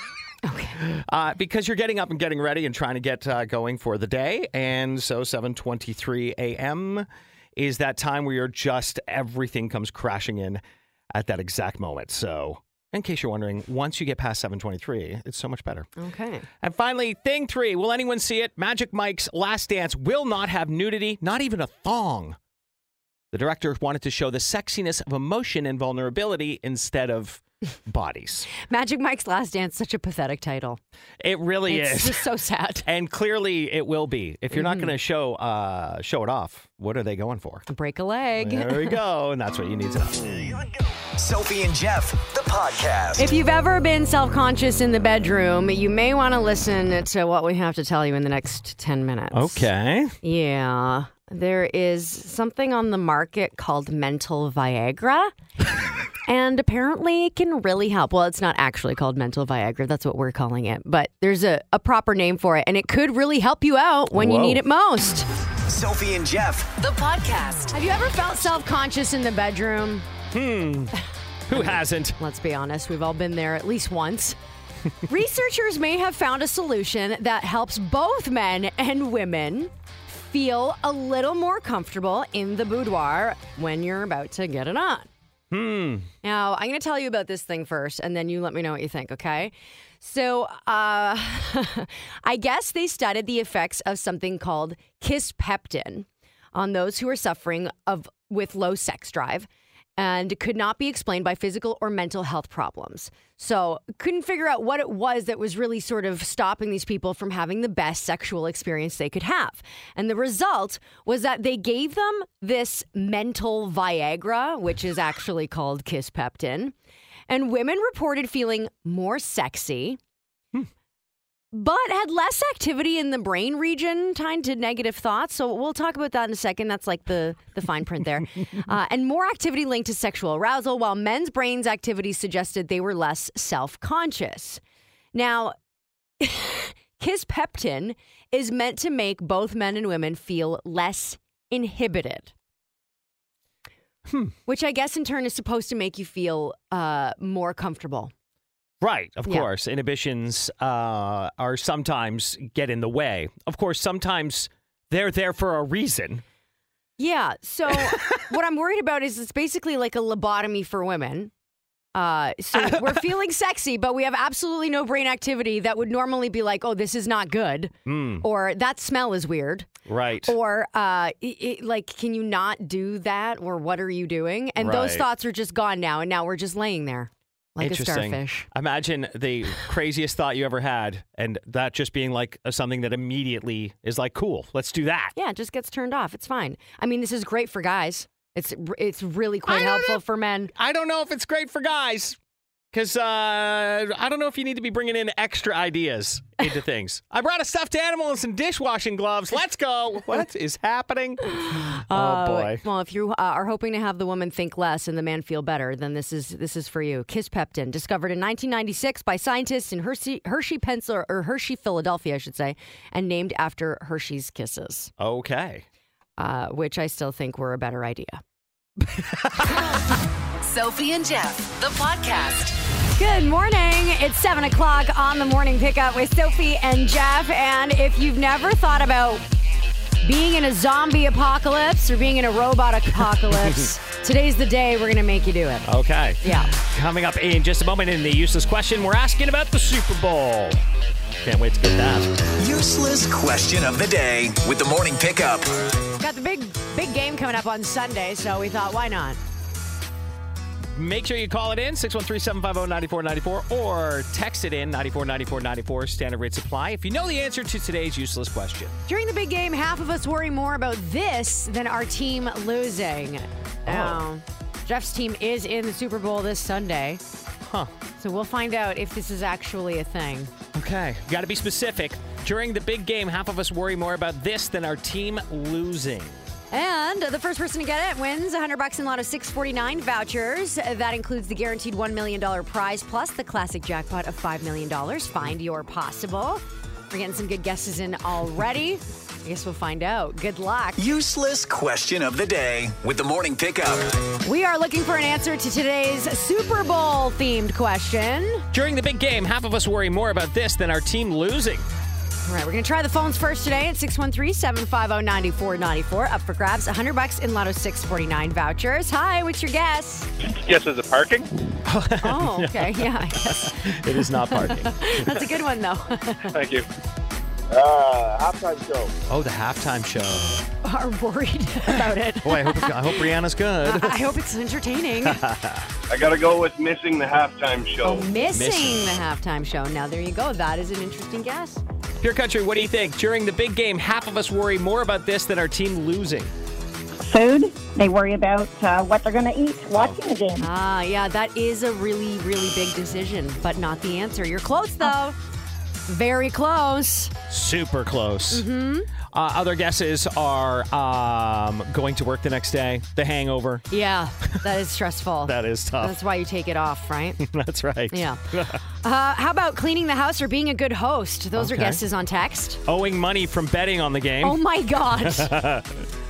Uh, because you're getting up and getting ready and trying to get uh, going for the day, and so 7:23 a.m. is that time where you're just everything comes crashing in at that exact moment. So, in case you're wondering, once you get past 7:23, it's so much better. Okay. And finally, thing three: Will anyone see it? Magic Mike's Last Dance will not have nudity, not even a thong. The director wanted to show the sexiness of emotion and vulnerability instead of bodies. Magic Mike's Last Dance, such a pathetic title. It really It's is. Mm-hmm. just so sad. and clearly, it will be. If you're not going to show uh, show it off, what are they going for? Break a leg. There we go, and that's what you need to know. Sophie and Jeff, the podcast. If you've ever been self conscious in the bedroom, you may want to listen to what we have to tell you in the next 10 minutes. Okay. Yeah. There is something on the market called mental Viagra. and apparently it can really help. Well, it's not actually called mental Viagra. That's what we're calling it. But there's a, a proper name for it. And it could really help you out when you Whoa. need it most. Sophie and Jeff, The podcast. Have you ever felt self conscious in the bedroom? Who hasn't? Let's be honest, we've all been there at least once. Researchers may have found a solution that helps both men and women feel a little more comfortable in the boudoir when you're about to get it on. Hmm. Now, I'm going to tell you about this thing first, and then you let me know what you think, okay? So, uh, I guess they studied the effects of something called kiss peptin on those who are suffering of with low sex drive and could not be explained by physical or mental health problems. So, couldn't figure out what it was that was really sort of stopping these people from having the best sexual experience they could have. And the result was that they gave them this mental Viagra, which is actually called Kiss Peptin, and women reported feeling more sexy. But had less activity in the brain region tied to negative thoughts. So we'll talk about that in a second. That's like the, the fine print there. uh, and more activity linked to sexual arousal, while men's brains activity suggested they were less self conscious. Now, kispeptin is meant to make both men and women feel less inhibited. Which I guess in turn is supposed to make you feel uh, more comfortable. Right, of Yeah. course. Inhibitions uh, are sometimes get in the way. Of course, sometimes they're there for a reason. Yeah. So what I'm worried about is it's basically like a lobotomy for women. Uh, so we're feeling sexy, but we have absolutely no brain activity that would normally be like, oh, this is not good, Hmm. or that smell is weird, Right. or uh, i i like, can you not do that, or what are you doing? And those Right. thoughts are just gone now, and now we're just laying there like a Interesting. starfish. Imagine the craziest thought you ever had, and that just being like something that immediately is like, cool, let's do that. Yeah, it just gets turned off. It's fine. I mean, this is great for guys. It's it's really quite helpful for men. I don't know if it's great for guys because uh, I don't know if you need to be bringing in extra ideas into things. I brought a stuffed animal and some dishwashing gloves. Let's go. What is happening? oh, boy. Well, if you uh, are hoping to have the woman think less and the man feel better, then this is this is for you. Kiss peptin, discovered in 1996 by scientists in Hershey, Hershey, Pennsylvania, or Hershey, Philadelphia, I should say, and named after Hershey's Kisses, Okay. uh, which I still think were a better idea. Sophie and Jeff, the podcast. Good morning. It's seven o'clock on the morning pickup with Sophie and Jeff. And if you've never thought about being in a zombie apocalypse or being in a robot apocalypse, today's the day we're gonna make you do it. Okay. Yeah. Coming up in just a moment in the useless question, we're asking about the Super Bowl. Can't wait to get that. Useless question of the day with the morning pickup. Got the big big game coming up on Sunday, so we thought, why not? Make sure you call it in oh, 613-750-9494 or text it in 949494 standard rate supply if you know the answer to today's useless question. During the big game, half of us worry more about this than our team losing. Now, Jeff's team is in the Super Bowl this Sunday, Huh. so we'll find out if this is actually a thing. Okay. Got to be specific. During the big game, half of us worry more about this than our team losing. And the first person to get it wins 100 bucks in a lot of 649 vouchers. That includes the guaranteed $1 million prize plus the classic jackpot of $5 million. Find your possible. We're getting some good guesses in already. I guess we'll find out. Good luck. Useless question of the day with the morning pickup. We are looking for an answer to today's Super Bowl themed question. All During the big game, half of us worry more about this than our team losing. right, we're going to try the phones first today at oh, 613-750-9494. Up for grabs, 100 bucks in Lotto 649 vouchers. Hi, what's your guess? Yes, is it parking? Oh, okay. Yeah, I guess. It is not parking. That's a good one, though. Thank you. Uh, halftime show. oh, the halftime show. Are worried about it. Boy, I hope, I hope Rihanna's good. I hope it's entertaining. I gotta go with missing the halftime show. Oh, missing the halftime show. Now, there you go. That is an interesting guess. Pure Country, what do you think? During the big game, half of us worry more about this than our team losing. food. They worry about uh, what they're going to eat watching the game. Ah, yeah, that is a really, really big decision, but not the answer. You're close, though. Very close. Super close. Mm-hmm. Uh, other guesses are um, going to work the next day, the hangover. Yeah, that is stressful. That is tough. That's why you take it off, right? That's right. Yeah. Uh, how about cleaning the house or being a good host? Those are Okay. guesses on text. Owing money from betting on the game. Oh my gosh.